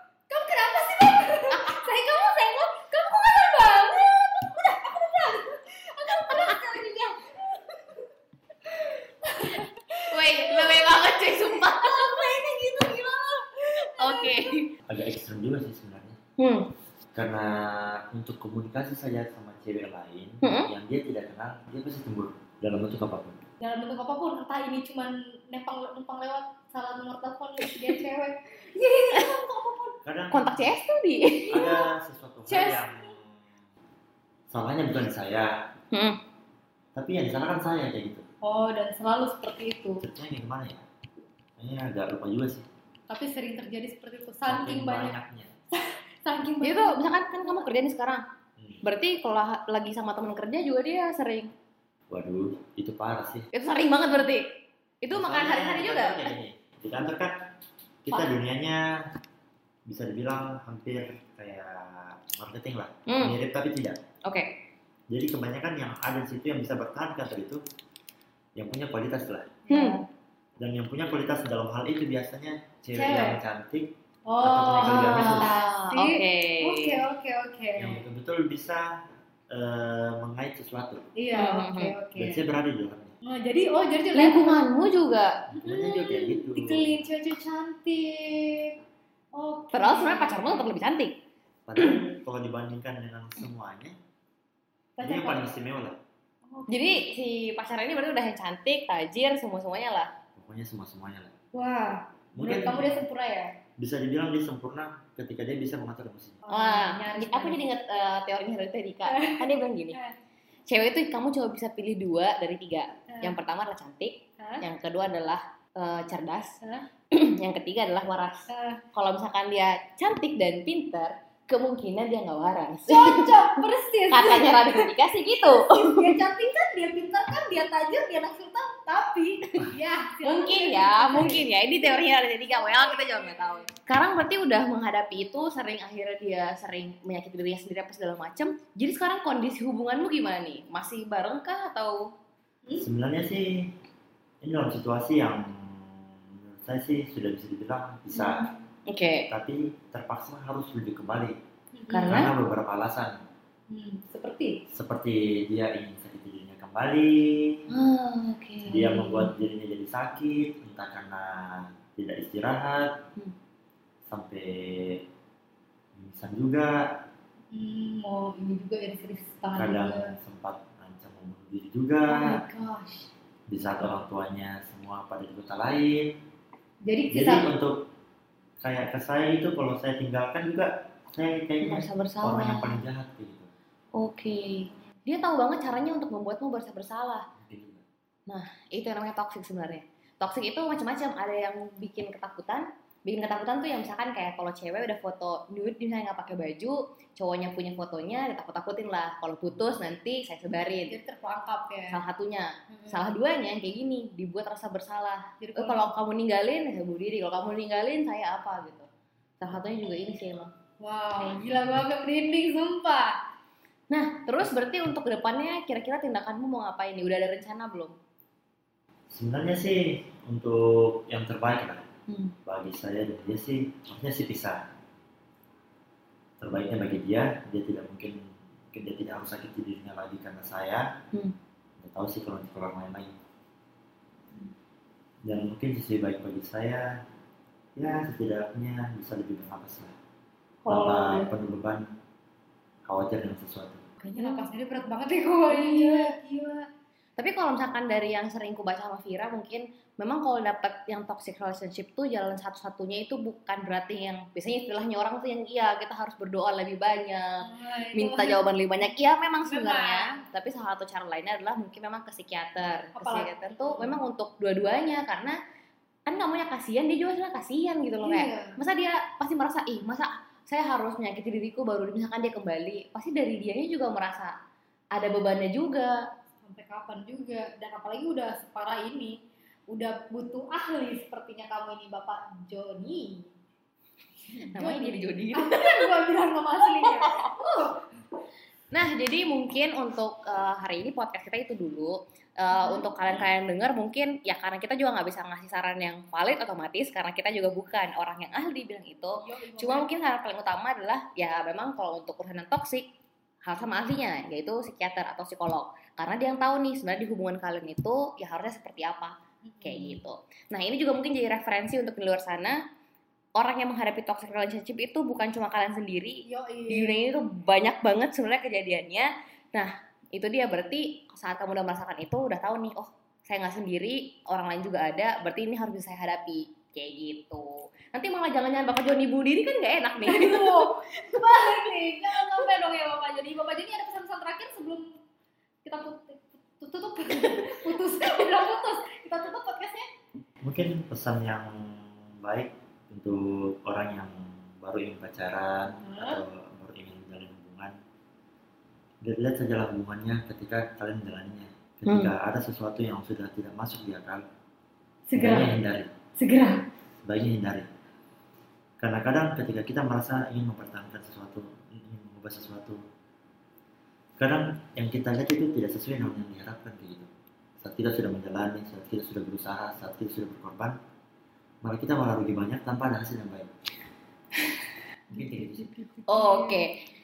Kamu kenapa sih, Bang? Saya kamu senggol, kamu kok kasar banget? Udah, aku udah. Aku udah sekali ini ya. Woi, lebih banget cuy, sumpah. Apa ini gitu gimana? Oke. agak ekstrem juga sih sebenarnya Oh, Hmm. karena untuk komunikasi saja sama cewek lain Mm-mm. yang dia tidak kenal dia pasti cemburu dalam bentuk apapun Dalam bentuk apapun, entah ini cuman nempang numpang lewat salah nomor telepon dia cewek. Iya, iya, iya, numpang apapun. kadang Kontak CS tuh di. ada sesuatu hal Chess. yang salahnya bukan di saya Mm. tapi ya, yang disalahkan saya kayak gitu Oh, dan selalu seperti itu. ceritanya kayak gimana ya kayaknya agak lupa juga sih Tapi sering terjadi seperti itu. Saking banyak, banyaknya saking banyak. Itu misalkan kan kamu kerja nih sekarang. Hmm. Berarti kalau ha- lagi sama teman kerja juga dia sering. waduh itu parah sih Itu sering banget berarti. Itu makan Soalnya hari-hari di juga. kantor kayak gitu. gini. Di kantor kan kita dunianya bisa dibilang hampir kayak marketing lah. Hmm. Mirip tapi tidak. Oke. jadi kebanyakan yang ada di situ yang bisa bertahan kantor itu yang punya kualitas lah Hmm. dan yang punya kualitas dalam hal itu biasanya cewek, Cewek. yang cantik Oh, Atau mereka juga ah, Oke. Oke, oke, oke. yang betul-betul bisa eh, mengait sesuatu Iya, Mhm. oke, oke. dan saya kan. berada di dalamnya Nah, jadi oh jadi jadi Lingkunganmu juga. Lingkungannya juga Hmm, kayak gitu. Dikelilingin cewek-cewek cantik. Oke. Padahal sebenarnya pacarmu tetap lebih cantik. padahal kalau dibandingkan dengan semuanya Pacar ini yang kamu. paling istimewa lah Jadi si pacar ini berarti udah yang cantik, tajir, semua semuanya lah. pokoknya semua semuanya lah Wah, mungkin menurut kamu udah sempurna ya? bisa dibilang dia sempurna ketika dia bisa mengatur emosinya Oh, Wah, nyaris aku jadi inget eh, teorinya dari tadi Kak. Kan dia bilang gini, cewek itu kamu cuma bisa pilih dua dari tiga. Eh. Yang pertama adalah cantik, Hah? yang kedua adalah eh, cerdas, Hah? yang ketiga adalah waras. Eh. Kalau misalkan dia cantik dan pinter, kemungkinan dia nggak waras. cocok persis. Katanya Radhitika sih gitu. dia cantik kan, dia pintar kan, dia tajir, dia anak sultan, tapi ya silakan. Mungkin ya, mungkin ya. Ini teorinya Radhitika. Well, ya, kita juga nggak tahu. Sekarang berarti udah menghadapi itu, sering akhirnya dia sering menyakiti dirinya sendiri apa segala macem. Jadi sekarang kondisi hubunganmu gimana nih? Masih bareng kah atau Hmm? sebenarnya sih ini dalam situasi yang menurut saya sih sudah bisa dibilang Hmm, bisa Oke. tapi terpaksa harus rujuk kembali Mhm. Karena? karena beberapa alasan Hmm, seperti seperti dia ingin sakit dirinya kembali Oke. dia membuat dirinya jadi sakit entah karena tidak istirahat Hmm. sampai pingsan juga hmm, mau ini juga ya serius tangan kadang juga. sempat ancam membunuh diri juga Oh my gosh. di saat orang tuanya semua pada di kota lain Jadi jadi kita untuk kayak ke saya itu kalau saya tinggalkan juga saya kayaknya merasa orang bersalah. yang paling jahat kayak gitu Oke. Dia tahu banget caranya untuk membuatmu merasa bersalah. Mungkin juga. Itu yang namanya toxic sebenarnya. Toxic itu macam-macam. Ada yang bikin ketakutan. Bikin ketakutan tuh yang misalkan kayak kalau cewek udah foto nude misalnya nggak pakai baju, cowoknya punya fotonya, ditakut-takutin lah. Kalau putus nanti saya sebarin. jadi terperangkap ya. Salah satunya. Mhm. Salah duanya yang kayak gini, dibuat rasa bersalah. Jadi Eh, kalau kamu ninggalin, saya bunuh diri. Kalau kamu ninggalin, saya apa gitu. Salah satunya juga ini sih emang. wow, gila gua agak merinding sumpah. Nah, terus berarti untuk kedepannya kira-kira tindakanmu mau ngapain nih? Udah ada rencana belum? sebenarnya sih untuk yang terbaik lah Hmm. bagi saya dan dia sih maksudnya sih pisah terbaiknya bagi dia dia tidak mungkin mungkin dia tidak harus sakit dirinya lagi karena saya Hmm. nggak tahu sih kalau untuk orang lain lagi dan mungkin sisi baik bagi saya ya setidaknya bisa lebih bernapas lah Oh, tanpa iya. penuh beban khawatir dengan sesuatu Kayaknya napasnya dia berat banget ya gua. Iya, gila. Tapi kalau misalkan dari yang sering ku baca sama Vira mungkin memang kalau dapat yang toxic relationship tuh jalan satu-satunya itu bukan berarti yang biasanya istilahnya orang tuh yang iya kita harus berdoa lebih banyak, Wah, itu minta maksudnya- jawaban lebih banyak. Iya memang sebenarnya, tapi salah satu cara lainnya adalah mungkin memang ke psikiater. Ke Apalagi- psikiater tuh memang untuk dua-duanya karena kan kamunya kasihan dia juga sebenarnya kasihan gitu loh kayak Iya. masa dia pasti merasa ih masa saya harus menyakiti diriku baru misalkan dia kembali pasti dari dianya juga merasa ada bebannya juga sampai kapan juga dan apalagi udah separah ini udah butuh ahli sepertinya kamu ini bapak Joni namanya jadi Jody aku kan gua bilang nama aslinya nah jadi mungkin untuk eh, hari ini podcast kita itu dulu Eh, untuk kalian-kalian yang dengar mungkin ya karena kita juga nggak bisa ngasih saran yang valid otomatis karena kita juga bukan orang yang ahli bilang itu Cuma mungkin saran paling utama adalah ya memang kalau untuk urusan yang toksik hal sama ahlinya yaitu psikiater atau psikolog karena dia yang tahu nih sebenarnya di hubungan kalian itu ya harusnya seperti apa kayak Hmm. gitu. Nah ini juga mungkin jadi referensi untuk di luar sana orang yang menghadapi toxic relationship itu bukan cuma kalian sendiri yo di dunia ini tuh banyak banget sebenarnya kejadiannya. Nah itu dia berarti saat kamu udah merasakan itu udah tahu nih oh saya nggak sendiri orang lain juga ada berarti ini harus bisa saya hadapi kayak gitu. Nanti malah jangan-jangan bakal Joni bunuh diri kan nggak enak nih. aduh kebalik nih jangan sampai dong ya bapak Joni bapak Joni ada pesan-pesan terakhir sebelum kita put- tut- tutup putus udah putus kita tutup podcastnya mungkin pesan yang baik untuk orang yang baru ingin pacaran atau baru ingin menjalin hubungan lihat saja hubungannya ketika kalian menjalaninya ketika ada sesuatu yang sudah tidak masuk di akal sebaiknya hindari segera sebaiknya hindari karena kadang ketika kita merasa ingin mempertahankan sesuatu ingin mengubah sesuatu kadang yang kita lihat itu tidak sesuai dengan yang diharapkan kayak gitu saat kita sudah menjalani saat kita sudah berusaha saat kita sudah berkorban malah kita malah rugi banyak tanpa ada hasil yang baik mungkin kayak gitu sih Oh, Oke,